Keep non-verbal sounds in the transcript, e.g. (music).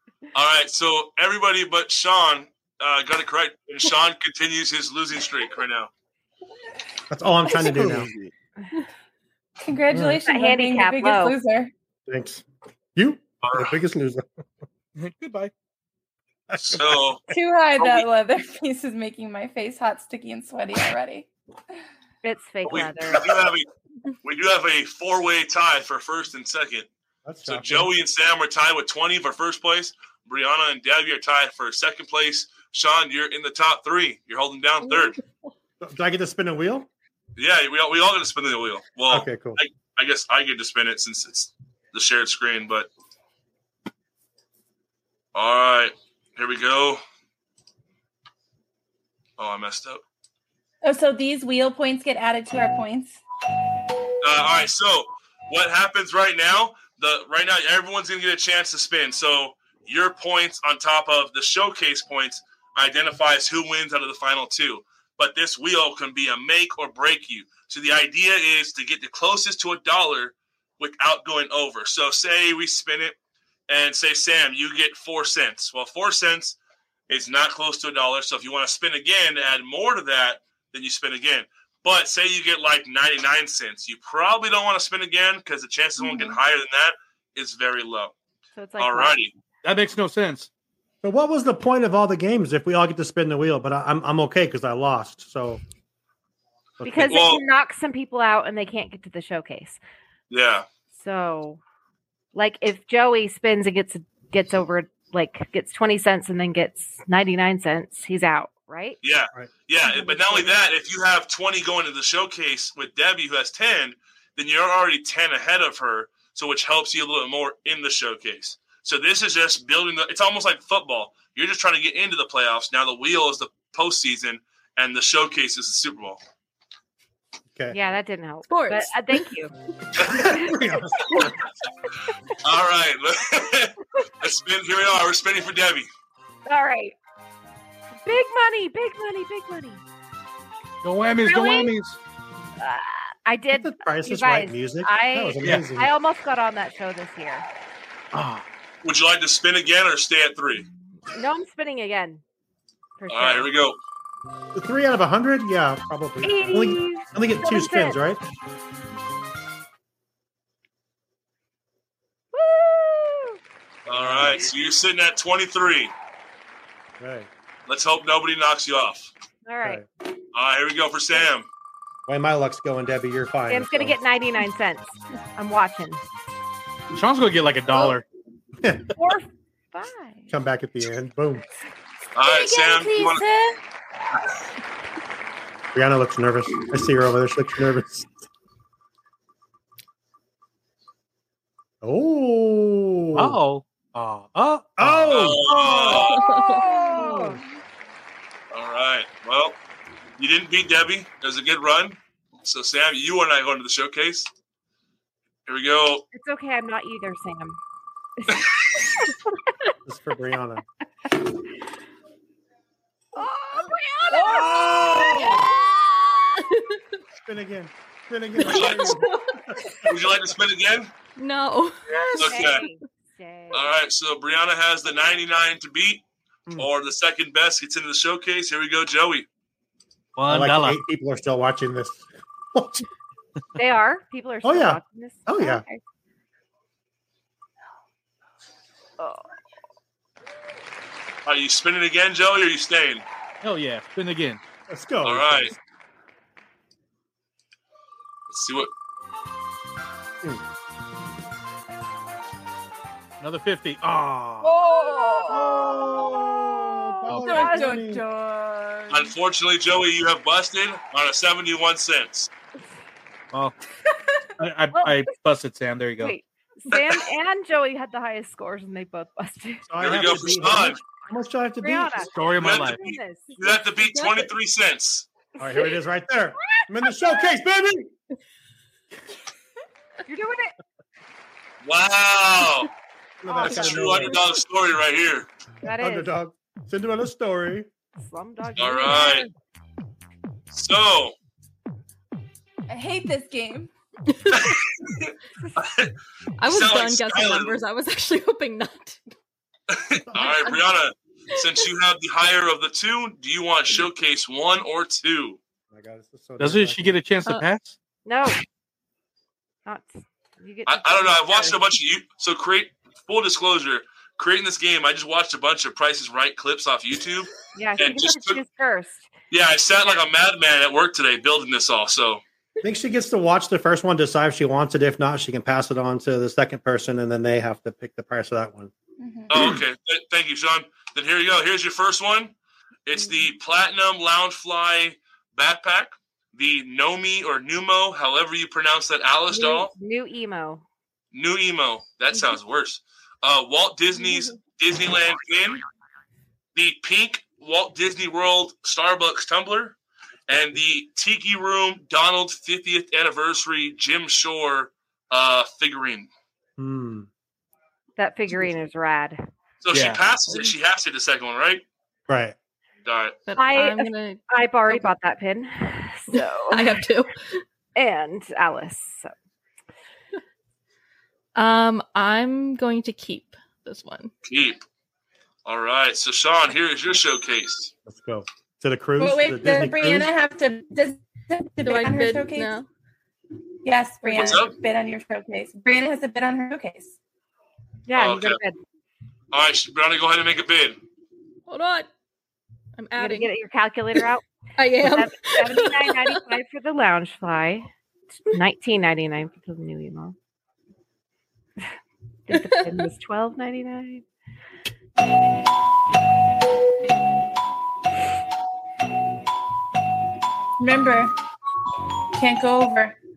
All right, so everybody but Sean uh, got it correct. And Sean continues his losing streak right now. That's all I'm trying to do now. (laughs) Congratulations That on being the handicap biggest low. loser. Thanks. You are the biggest loser. (laughs) Goodbye. So Too (laughs) high that leather piece is making my face hot, sticky, and sweaty already. It's fake we do have a we do have a four way tie for first and second. so Joey and Sam are tied with twenty for first place. Brianna and Debbie are tied for second place. Sean, you're in the top three. You're holding down third. (laughs) Do I get to spin a wheel? Yeah, we all, we all got to spin the wheel. Well, Okay, cool. I, I guess I get to spin it since it's the shared screen. But all right, here we go. Oh, I messed up. Oh, so these wheel points get added to Oh. our points. Uh, all right. So what happens right now? The right now everyone's gonna get a chance to spin. So your points on top of the showcase points identifies who wins out of the final two. But this wheel can be a make or break you. So the idea is to get the closest to a dollar without going over. So say we spin it and say Sam, you get four cents. Well, four cents is not close to a dollar. So if you want to spin again to add more to that, then you spin again. But say you get like 99 cents, you probably don't want to spin again because the chances of one getting higher than that is very low. So it's Alrighty. That makes no sense. But what was the point of all the games if we all get to spin the wheel? But I, I'm I'm okay because I lost. So because Well- it can knock some people out and they can't get to the showcase. Yeah. So, like, if Joey spins and gets gets over like gets twenty cents and then gets ninety nine cents, he's out, right? Yeah. Yeah. But not only that, if you have 20 going to the showcase with Debbie, who has 10, then you're already 10 ahead of her. So, which helps you a little bit more in the showcase. So, this is just building the, it's almost like football. You're just trying to get into the playoffs. Now, the wheel is the postseason and the showcase is the Super Bowl. Yeah, that didn't help. Sports. But, uh, thank you. (laughs) All right. (laughs) Let's spin. Here we are. We're spinning for Debbie. All right. Big money, big money, big money. No whammies. No Really? whammies. Uh, I did. Price you is Right guys, music. I That was amazing. I almost got on that show this year. Would you like to spin again or stay at three? No, I'm spinning again. For All right, here we go. The three out of a hundred, yeah, probably. I only, I only get two spins, right? All right, so you're sitting at 23. Right. Let's hope nobody knocks you off. All right. All right, here we go for Sam. Way my luck's going, Debbie. You're fine. Sam's gonna get 99 cents. I'm watching. Sean's gonna get like a dollar. Four, Come back at the end. Boom. All right, Sam. you wanna- Brianna looks nervous. I see her over there. She looks nervous. Oh. Oh. Oh. Oh. (laughs) Oh. All right. Well, you didn't beat Debbie. It was a good run. So, Sam, you are not going to the showcase. Here we go. It's okay. I'm not either, Sam. This is for Brianna. Oh, Oh. Spin again. (laughs) Spin again. Would you like to spin again? No. Okay. All right. So, Brianna has the 99 to beat, Mm. or the second best gets into the showcase. Here we go, Joey. I like dollar. Eight people are still watching this. (laughs) They are. People are still yeah. watching this. Oh, yeah. Okay. Oh. Are you spinning again, Joey, or are you staying? Hell yeah. Spin again. Let's go. All right. Let's see what. Another 50. Ah. Oh. Oh. Dun, dun, Unfortunately, Joey, you have busted on a 71 cents. Oh. I, I, I busted Sam. There you go. Wait. Sam and Joey had the highest scores, and they both (laughs) busted. I have to beat- How much- how much do I have to beat? Brianna, Story of my You have life. to beat- you have to beat 23 cents. All right, here it is right there. I'm in the showcase, baby. You're doing it. Wow. back That's a out of true nowhere. underdog story right here. That is. Underdog. Cinderella story. Slumdog. All right. So I hate this (laughs) game. I was Sound done like guessing Skylar. numbers. I was actually (laughs) hoping not. All right, Brianna, since you have the higher of the two, do you want to showcase one or two? Doesn't she get a chance to Uh, pass? No. Not. You get I, I don't know. I've watched a bunch of you. So create full disclosure. Creating this game, I just watched a bunch of Prices Right clips off YouTube. Yeah, I think And you just have to choose first. Yeah, I sat like a madman at work today building this all. So I think she gets to watch the first one, decide if she wants it. If not, she can pass it on to the second person, and then they have to pick the price of that one. Mm-hmm. Oh, okay. Th- Thank you, Sean. Then here you go. Here's your first one. It's the Mm-hmm. Platinum Loungefly backpack, the Nomi or Numo, however you pronounce that Alice New, doll. new emo. New emo. Mm-hmm. That sounds worse. Uh, Walt Disney's Disneyland pin, the pink Walt Disney World Starbucks tumbler, and the Tiki Room Donald's 50th anniversary Jim Shore uh, figurine. Hmm. That figurine is rad. So Yeah. she passes it. She has to do the second one, right? Right. All right. I I'm gonna- I've already bought that (laughs) pin. So I have two. And Alice. (laughs) So. Um, I'm going to keep this one. Keep. All right. So, Sean, here is your showcase. Let's go to the cruise. But to the wait, Disney does cruise? Brianna have to does, does the Do I bid on her bid showcase? now? Yes, Brianna What's has up? to bid on your showcase. Brianna has a bid on her showcase. Yeah, you got a All right, Sh- Brownie, go ahead and make a bid. Hold on. I'm You gotta adding. get your calculator out. (laughs) I am. Seventy nine ninety five for the lounge fly. Nineteen ninety nine for the new emo. (laughs) I think the pin was twelve ninety nine. Remember, can't go over.